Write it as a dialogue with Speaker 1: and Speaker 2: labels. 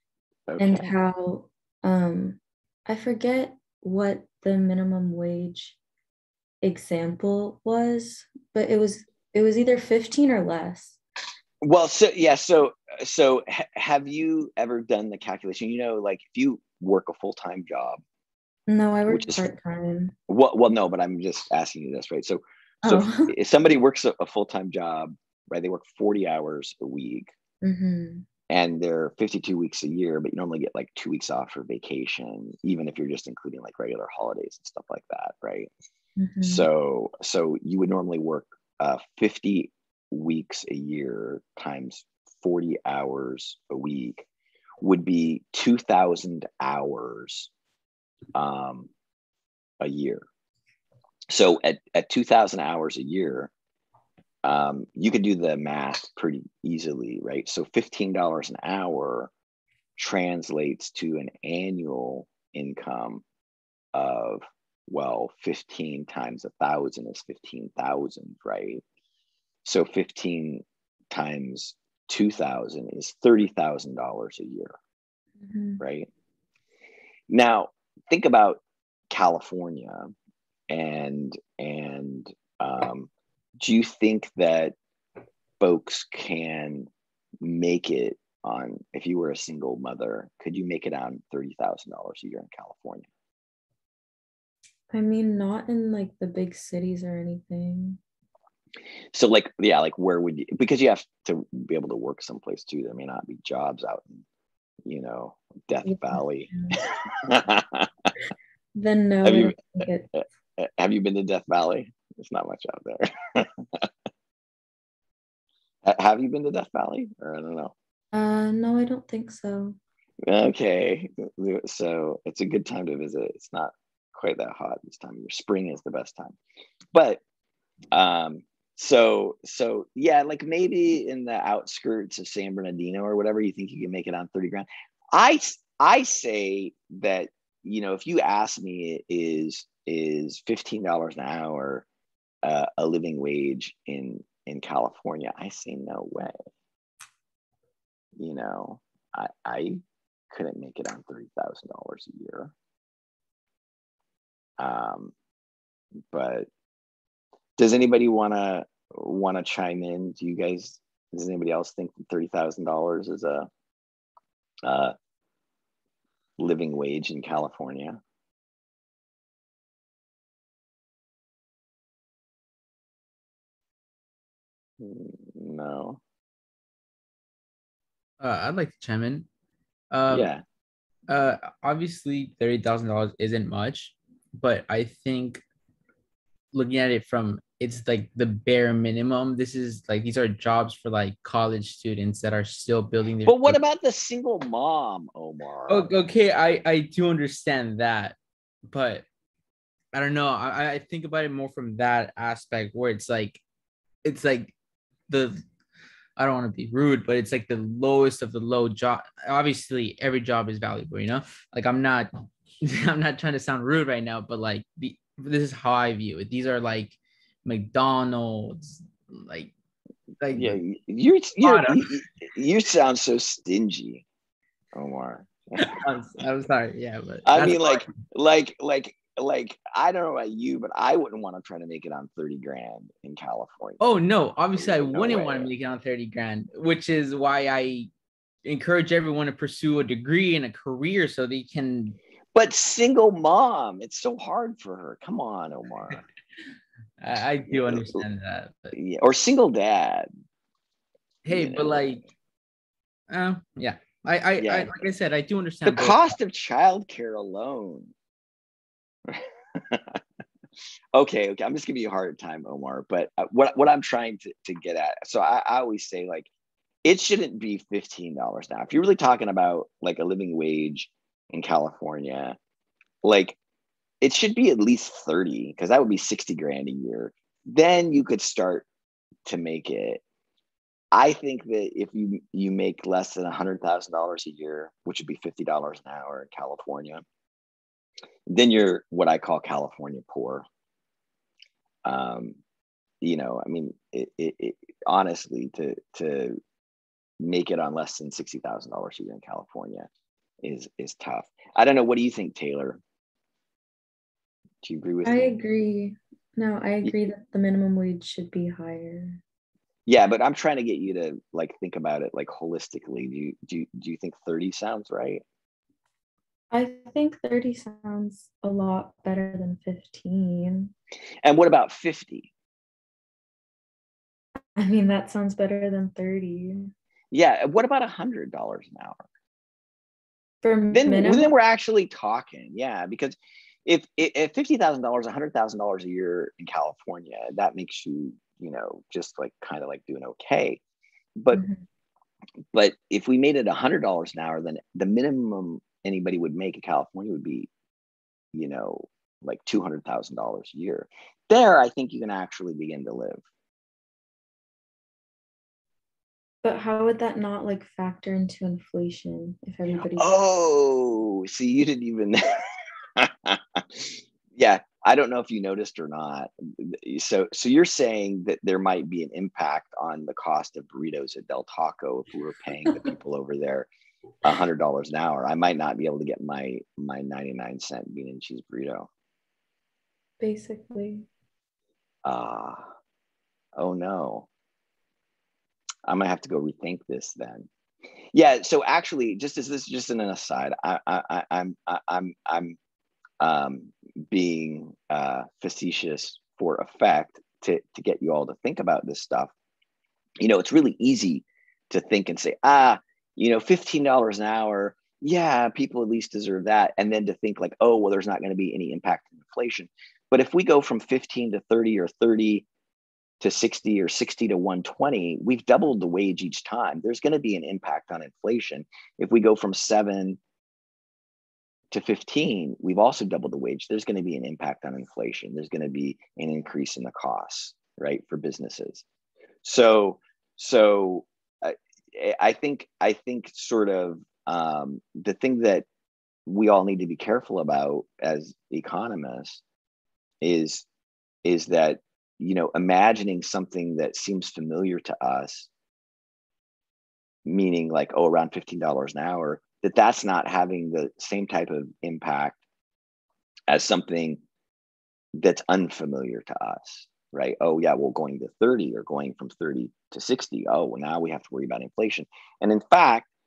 Speaker 1: and how um I forget what the minimum wage example was, but it was it was either 15 or less.
Speaker 2: Well, so yeah, so so ha- have you ever done the calculation? You know, like if you work a full time job,
Speaker 1: No, I
Speaker 2: work
Speaker 1: worked
Speaker 2: is-
Speaker 1: part time.
Speaker 2: well, well, no, but I'm just asking you this, right? So, so if-
Speaker 1: Oh.
Speaker 2: if somebody works a, a full time job, right? They work 40 hours a week,
Speaker 1: hmm
Speaker 2: and they're 52 weeks a year, but you normally get like two weeks off for vacation, even if you're just including like regular holidays and stuff like that, right?
Speaker 1: hmm
Speaker 2: So, so you would normally work uh, 50 weeks a year times 40 hours a week would be 2,000 hours um, a year. So at, at 2,000 hours a year, um, you could do the math pretty easily, right? So $15 an hour translates to an annual income of well 15 times a thousand is 15,000 right? So 15 times 2,000 is $30,000 a year
Speaker 1: hmm
Speaker 2: right? Now think about California and and um, do you think that folks can make it on if you were a single mother could you make it on $30,000 a year in California
Speaker 1: I mean, not in like the big cities or anything.
Speaker 2: So like yeah, like where would you because you have to be able to work someplace too. There may not be jobs out in, you know, Death
Speaker 1: Yeah.
Speaker 2: Valley.
Speaker 1: Then no,
Speaker 2: Have you-
Speaker 1: don't think it.
Speaker 2: have you been to Death Valley? There's not much out there. Have you been to Death Valley? Or I don't know.
Speaker 1: Uh, no, I don't think so.
Speaker 2: Okay. So it's a good time to visit. It's not quite that hot this time Your. Spring is the best time. But um so so yeah, like maybe in the outskirts of San Bernardino or whatever, you think you can make it on 30 grand. I I say that you know if you ask me is is $15 an hour uh, a living wage in in California, I say no way. You know, I I couldn't make it on thirty thousand dollars a year. Um, but does anybody want to want to chime in? Do you guys? Does anybody else think thirty thousand dollars is a uh, living wage in California? No.
Speaker 3: Uh, I'd like to chime in. Um,
Speaker 2: yeah.
Speaker 3: Uh, obviously, thirty thousand dollars isn't much, but I think looking at it from it's like the bare minimum. This is like these are jobs for like college students that are still building their.
Speaker 2: But what about the single mom, Omar?
Speaker 3: Okay, I I do understand that, but I don't know. I I think about it more from that aspect where it's like, it's like the. I don't want to be rude, but it's like the lowest of the low job. Obviously, every job is valuable, you know. Like I'm not, I'm not trying to sound rude right now, but like the this is how I view it. These are like McDonald's, like like
Speaker 2: yeah, you you you sound so stingy, Omar.
Speaker 3: I'm, I'm sorry, yeah, but
Speaker 2: I mean, like, like, like, like, I don't know about you, but I wouldn't want to try to make it on 30 grand in California.
Speaker 3: Oh no, obviously I
Speaker 2: No
Speaker 3: wouldn't want to make it on 30 grand, which is why I encourage everyone to pursue a degree and a career so they can
Speaker 2: But single mom, it's so hard for her. Come on, Omar.
Speaker 3: I, I do understand that. But
Speaker 2: Yeah, or single dad.
Speaker 3: hey, but
Speaker 2: know.
Speaker 3: like, uh, yeah. I, I,
Speaker 2: Yeah.
Speaker 3: I, like I said, I do
Speaker 2: The
Speaker 3: understand. both
Speaker 2: cost of childcare alone. okay, okay. I'm just giving you a hard time, Omar. But uh, what what I'm trying to, to get at, so I, I always say like it shouldn't be $15 now. If you're really talking about like a living wage in California, like it should be at least 30 because that would be 60 grand a year. Then you could start to make it. I think that if you you make less than hundred thousand dollars a year, which would be fifty dollars an hour in California, then you're what I call California poor. Um, you know, I mean, it, it, it honestly to to make it on less than sixty thousand dollars a year in California is is tough. I don't know. What do you think, Taylor? Do you agree with
Speaker 1: I
Speaker 2: me?
Speaker 1: agree. No, I agree that the minimum wage should be higher.
Speaker 2: Yeah, but I'm trying to get you to like think about it like holistically. Do you do you, do you think 30 sounds right?
Speaker 1: I think 30 sounds a lot better than 15.
Speaker 2: And what about 50?
Speaker 1: I mean, that sounds better than 30.
Speaker 2: Yeah, what about a hundred dollars an hour?
Speaker 1: For
Speaker 2: Then
Speaker 1: minimum,
Speaker 2: then we're actually talking. Yeah, because if if, if fifty thousand dollars, a hundred thousand dollars a year in California, that makes you, you know, just like kind of like doing okay. But
Speaker 1: Mhm.
Speaker 2: but if we made it a hundred dollars an hour, then the minimum anybody would make in California would be, you know, like two hundred thousand dollars a year. There, I think you can actually begin to live.
Speaker 1: But how would that not like factor into inflation if everybody?
Speaker 2: Oh, see, you didn't even. yeah, I don't know if you noticed or not. So, so you're saying that there might be an impact on the cost of burritos at Del Taco if we were paying the people over there a hundred dollars an hour. I might not be able to get my my ninety nine cent bean and cheese burrito.
Speaker 1: Basically,
Speaker 2: Ah, oh no. I'm gonna have to go rethink this then. Yeah. So actually, just as this, just an aside, I, I, I I'm, I, I'm, I'm, um, being uh, facetious for effect to to get you all to think about this stuff. You know, it's really easy to think and say, ah, you know, fifteen dollars an hour. Yeah, people at least deserve that, and then to think like, oh, well, there's not going to be any impact in inflation. But if we go from 15 to 30 or 30 to 60 or 60 to 120, we've doubled the wage each time. There's going to be an impact on inflation. If we go from seven to 15, we've also doubled the wage. There's going to be an impact on inflation. There's going to be an increase in the costs, right, for businesses. So, so I, I think I think sort of um, the thing that we all need to be careful about as economists is is that you know imagining something that seems familiar to us meaning like oh around $15 an hour that that's not having the same type of impact as something that's unfamiliar to us right? Oh yeah well going to 30 or going from 30 to 60 oh well now we have to worry about inflation. And in fact